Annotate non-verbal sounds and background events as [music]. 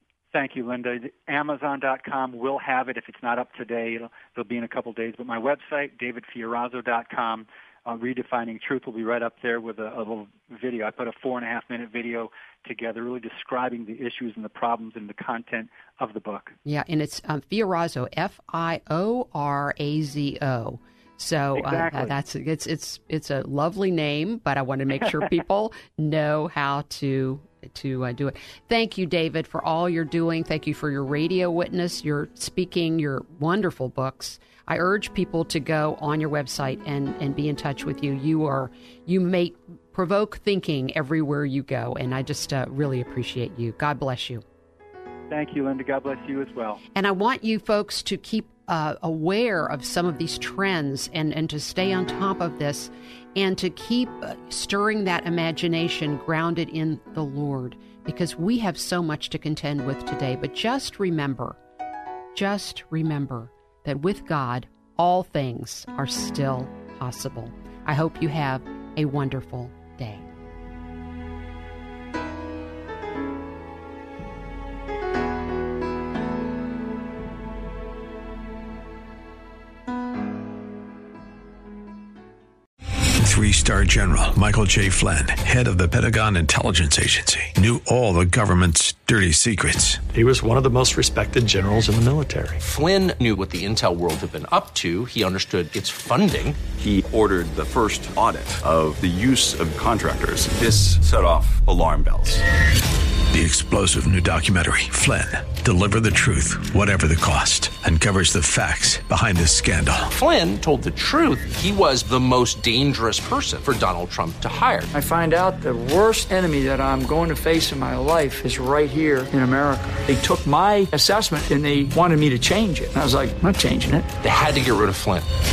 Thank you, Linda. Amazon.com will have it if it's not up today. It'll, it'll be in a couple days. But my website, davidfiorazo.com, uh, Redefining Truth will be right up there with a, a little video. I put a four and a half minute video together, really describing the issues and the problems and the content of the book. Yeah, and it's um, Fiorazo, F I O R A Z O. So exactly. uh, that's it's it's it's a lovely name, but I want to make sure [laughs] people know how to to uh, do it. Thank you, David, for all you're doing. Thank you for your radio witness, your speaking, your wonderful books. I urge people to go on your website and, and be in touch with you. You are you make provoke thinking everywhere you go, and I just uh, really appreciate you. God bless you. Thank you, Linda. God bless you as well. And I want you folks to keep uh, aware of some of these trends and, and to stay on top of this and to keep uh, stirring that imagination grounded in the Lord because we have so much to contend with today. But just remember, just remember that with God, all things are still possible. I hope you have a wonderful day. Three star general Michael J. Flynn, head of the Pentagon Intelligence Agency, knew all the government's dirty secrets. He was one of the most respected generals in the military. Flynn knew what the intel world had been up to, he understood its funding. He ordered the first audit of the use of contractors. This set off alarm bells. The explosive new documentary, Flynn, Deliver the Truth, Whatever the Cost, uncovers the facts behind this scandal. Flynn told the truth. He was the most dangerous person for Donald Trump to hire. I find out the worst enemy that I'm going to face in my life is right here in America. They took my assessment and they wanted me to change it. And I was like, I'm not changing it. They had to get rid of Flynn